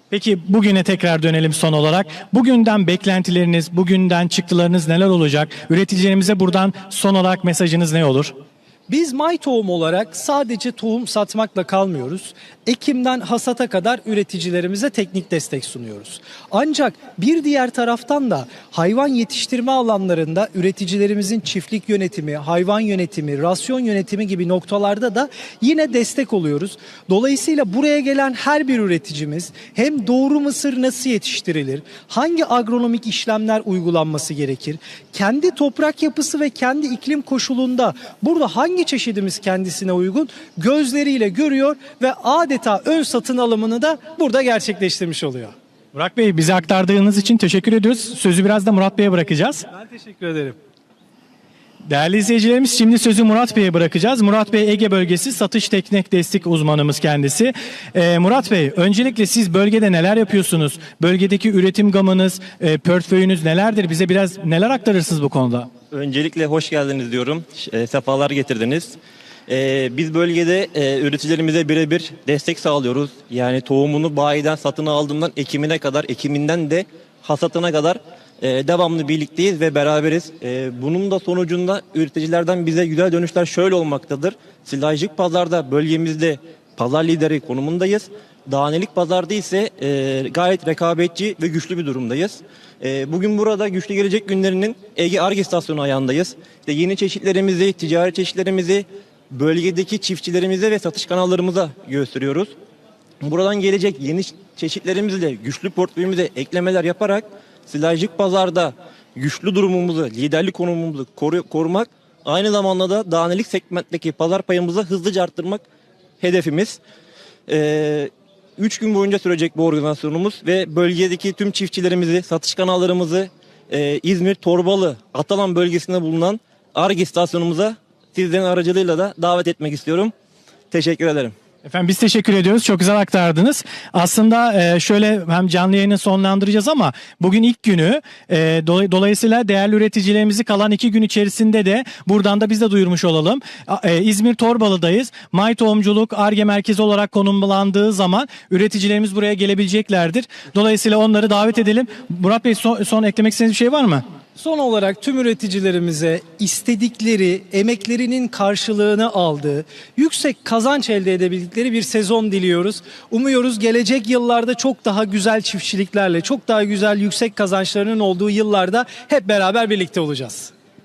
Peki bugüne tekrar dönelim son olarak. Bugünden beklentileriniz, bugünden çıktılarınız neler olacak? Üreticilerimize buradan son olarak mesajınız ne olur? Biz May Tohum olarak sadece tohum satmakla kalmıyoruz. Ekimden hasata kadar üreticilerimize teknik destek sunuyoruz. Ancak bir diğer taraftan da hayvan yetiştirme alanlarında üreticilerimizin çiftlik yönetimi, hayvan yönetimi, rasyon yönetimi gibi noktalarda da yine destek oluyoruz. Dolayısıyla buraya gelen her bir üreticimiz hem doğru mısır nasıl yetiştirilir, hangi agronomik işlemler uygulanması gerekir, kendi toprak yapısı ve kendi iklim koşulunda burada hangi çeşidimiz kendisine uygun gözleriyle görüyor ve adeta ön satın alımını da burada gerçekleştirmiş oluyor. Burak Bey bize aktardığınız için teşekkür ediyoruz. Sözü biraz da Murat Bey'e bırakacağız. Ben teşekkür ederim. Değerli izleyicilerimiz şimdi sözü Murat Bey'e bırakacağız. Murat Bey Ege bölgesi satış teknik destek uzmanımız kendisi. Ee, Murat Bey öncelikle siz bölgede neler yapıyorsunuz? Bölgedeki üretim gamınız, e, portföyünüz nelerdir? Bize biraz neler aktarırsınız bu konuda? Öncelikle hoş geldiniz diyorum. E, sefalar getirdiniz. E, biz bölgede e, üreticilerimize birebir destek sağlıyoruz. Yani tohumunu bayiden satın aldığından ekimine kadar, ekiminden de hasatına kadar e, devamlı birlikteyiz ve beraberiz. E, bunun da sonucunda üreticilerden bize güzel dönüşler şöyle olmaktadır. Silajcık pazarda bölgemizde pazar lideri konumundayız. Dağnelik pazarda ise e, gayet rekabetçi ve güçlü bir durumdayız. E, bugün burada güçlü gelecek günlerinin Ege Arge istasyonu ayağındayız. İşte yeni çeşitlerimizi, ticari çeşitlerimizi bölgedeki çiftçilerimize ve satış kanallarımıza gösteriyoruz. Buradan gelecek yeni çeşitlerimizle güçlü portföyümüze eklemeler yaparak silajcık pazarda güçlü durumumuzu, liderlik konumumuzu koru- korumak aynı zamanda da danelik segmentteki pazar payımızı hızlıca arttırmak hedefimiz. Ee, üç gün boyunca sürecek bu organizasyonumuz ve bölgedeki tüm çiftçilerimizi, satış kanallarımızı e, İzmir Torbalı Atalan bölgesinde bulunan ARGE istasyonumuza sizlerin aracılığıyla da davet etmek istiyorum. Teşekkür ederim. Efendim biz teşekkür ediyoruz. Çok güzel aktardınız. Aslında e, şöyle hem canlı yayını sonlandıracağız ama bugün ilk günü e, dolay- dolayısıyla değerli üreticilerimizi kalan iki gün içerisinde de buradan da biz de duyurmuş olalım. E, İzmir Torbalı'dayız. May Tohumculuk ARGE merkezi olarak konumlandığı zaman üreticilerimiz buraya gelebileceklerdir. Dolayısıyla onları davet edelim. Murat Bey son, son eklemek istediğiniz bir şey var mı? Son olarak tüm üreticilerimize istedikleri, emeklerinin karşılığını aldığı, yüksek kazanç elde edebildikleri bir sezon diliyoruz. Umuyoruz gelecek yıllarda çok daha güzel çiftçiliklerle, çok daha güzel yüksek kazançlarının olduğu yıllarda hep beraber birlikte olacağız.